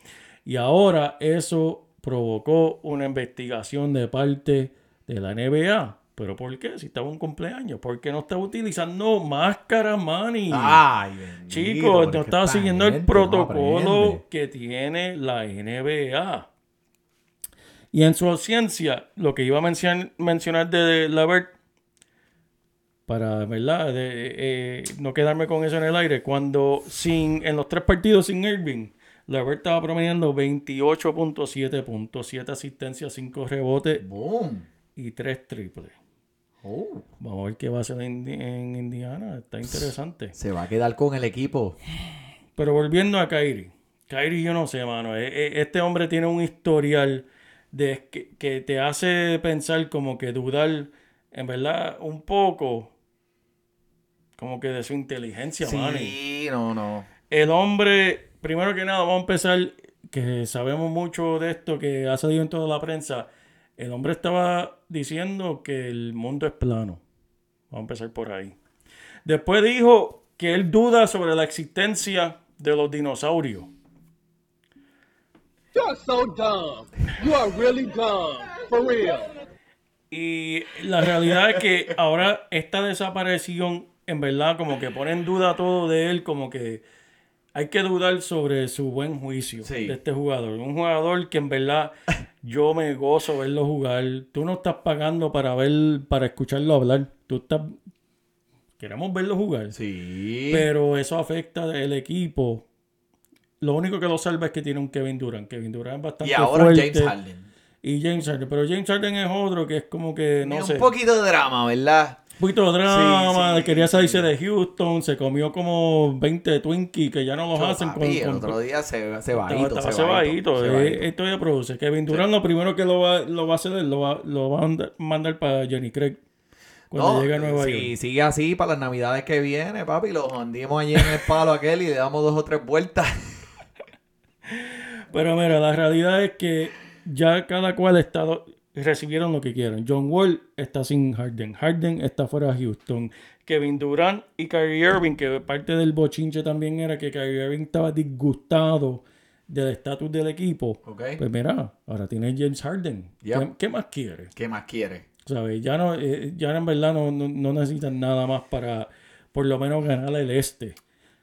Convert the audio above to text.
Y ahora eso provocó una investigación de parte de la NBA. ¿Pero por qué? Si estaba un cumpleaños. ¿Por qué no estaba utilizando máscara? Ay, bendito, Chicos, no estaba esta siguiendo el no protocolo que tiene la NBA. Y en su ausencia, lo que iba a mencion- mencionar de Lavert, para ¿verdad? De, eh, no quedarme con eso en el aire, cuando sin, en los tres partidos sin Irving, Lavert estaba promediando 28.7 puntos, 7 asistencias, 5 rebotes Boom. y 3 triples. Oh, Vamos a ver qué va a hacer en, en Indiana, está interesante. se va a quedar con el equipo. Pero volviendo a Kyrie. Kyrie, yo no sé, mano. e- e- Este hombre tiene un historial de que, que te hace pensar como que dudar, en verdad, un poco como que de su inteligencia, mano. Sí, no, no. El hombre, primero que nada, vamos a empezar, que sabemos mucho de esto, que ha salido en toda la prensa. El hombre estaba diciendo que el mundo es plano. Vamos a empezar por ahí. Después dijo que él duda sobre la existencia de los dinosaurios. You're so dumb. You are really dumb. For real. Y la realidad es que ahora esta desaparición, en verdad, como que pone en duda todo de él, como que hay que dudar sobre su buen juicio Sí. de este jugador. Un jugador que en verdad yo me gozo verlo jugar. Tú no estás pagando para ver, para escucharlo hablar. Tú estás... Queremos verlo jugar. Sí. Pero eso afecta el equipo. Lo único que lo salva es que tiene un Kevin Durant. Kevin Durant es bastante y ahora fuerte. James Harden. Y James Harden. Pero James Harden es otro que es como que, no Tiene sé, un poquito de drama, ¿verdad? Un poquito de drama. Sí, sí, quería salirse sí. de Houston. Se comió como 20 Twinkies que ya no los hacen con... Papi, el con- otro día se, se bajito, se cebadito, bajito, eh, se. Esto ya produce. Kevin Durant lo primero que lo va, lo va a hacer lo va, lo va a mandar- para Johnny Craig cuando No, llegue a Nueva si York. sigue así para las navidades que viene, papi, lo hundimos allí en el palo aquel y le damos dos o tres vueltas. Pero mira, la realidad es que ya cada cual está recibieron lo que quieren. John Wall está sin Harden. Harden está fuera de Houston. Kevin Durant y Kyrie Irving, que parte del bochinche también era que Kyrie Irving estaba disgustado del estatus del equipo. Ok. Pues mira, ahora tiene James Harden. Yep. ¿Qué, qué más quiere? ¿Qué más quiere? ¿Sabes? Ya no, eh, ya en verdad no, no, no necesitan nada más para por lo menos ganar el este.